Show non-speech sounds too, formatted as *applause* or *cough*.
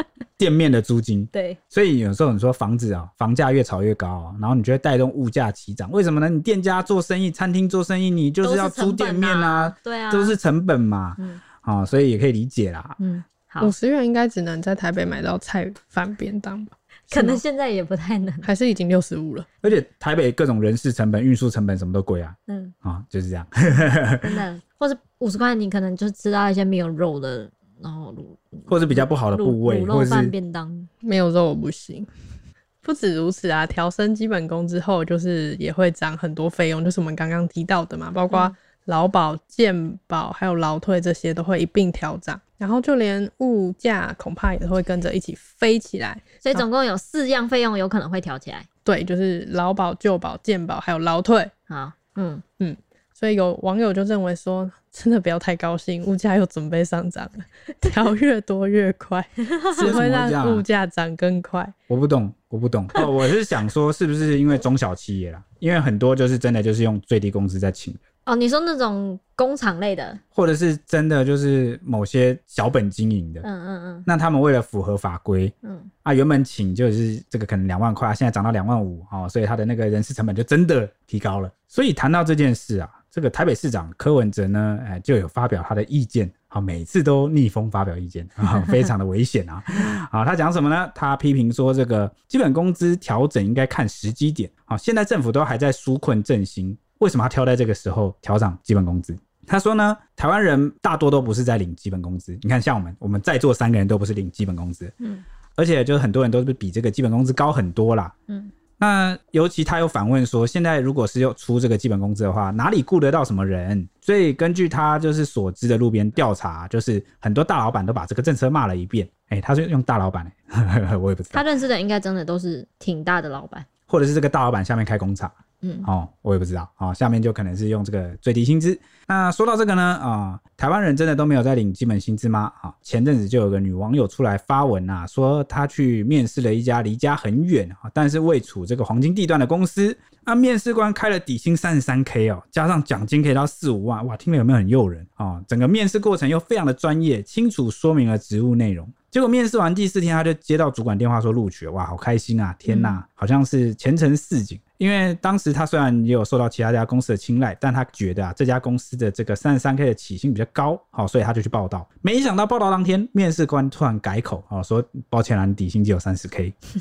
店面的租金。对，所以有时候你说房子啊、房价越炒越高、啊，然后你就会带动物价齐涨。为什么呢？你店家做生意、餐厅做生意，你就都是是要租成店本面啊啊，，对啊，都是成本嘛。嗯啊、所以也可以理解啦。嗯好五，十元应该只能在台北买到菜饭便当吧？可能现在也不太能。还是已经六十五了。而且台北各种人事成本、运输成本什么都贵啊，嗯，啊、就是这样。真的，或是五十块，你可能就吃到一些没有肉的，然后卤或者比较不好的卤呃部位，卤或肉者饭是便当。没有肉我不行。不止如此啊，调升基本工之后，就是也会涨很多费用，就是我们刚刚提到的嘛，包括嗯劳保、健保还有劳退这些都会一并调涨，然后就连物价恐怕也会跟着一起飞起来。所啊以总共有四样费用有可能会调起来。对，就是劳保、旧保、健保还有劳退，好，嗯，所以有网友就认为说，真的不要太高兴，物价又准备上涨了， *laughs* 调越多越快，只为什么会会这样啊让物价涨更快。我不懂，我不懂。哦，我是想说，是不是因为中小企业啦？因为很多就是真的就是用最低工资在请人，哦，你说那种工厂类的，或者是真的就是某些小本经营的，嗯嗯那他们为了符合法规嗯嗯，啊，原本请就是这个可能两万块，啊现在涨到两万五哦，所以他的那个人事成本就真的提高了。所以谈到这件事啊，这个台北市长柯文哲呢，哎，就有发表他的意见。好，每次都逆风发表意见啊、非常的危险啊！啊，他讲什么呢？他批评说，这个基本工资调整应该看时机点啊。现在政府都还在纾困振兴，为什么要挑在这个时候调涨基本工资？他说呢，台湾人大多都不是在领基本工资。你看，像我们，我们在座三个人都不是领基本工资，嗯，而且就是很多人都是比这个基本工资高很多啦，嗯。那尤其他又反问说，现在如果是要出这个基本工资的话，哪里雇得到什么人？所以根据他就是所知的路边调查，就是很多大老板都把这个政策骂了一遍。哎、他是用大老板、 *laughs* 欸，我也不知道他，认识的应该真的都是挺大的老板。或者是这个大老板下面开工厂。嗯，哦，我也不知道哦，下面就可能是用这个最低薪资。那说到这个呢，啊、台湾人真的都没有在领基本薪资吗？啊、前阵子就有个女网友出来发文啊，说她去面试了一家离家很远啊，但是位处这个黄金地段的公司，那面试官开了底薪三十三 K 哦，加上奖金可以到四五万，哇，听了有没有很诱人啊、哦？整个面试过程又非常的专业，清楚说明了职务内容。结果面试完第四天，他就接到主管电话说录取了，哇，好开心啊！天呐，嗯好像是前程似锦。因为当时他虽然也有受到其他家公司的青睐，但他觉得啊，这家公司的这个三十三 K 的起薪比较高，好、所以他就去报道。没想到报道当天，面试官突然改口，哦，说抱歉啦，你底薪只有三 *laughs* 十 K。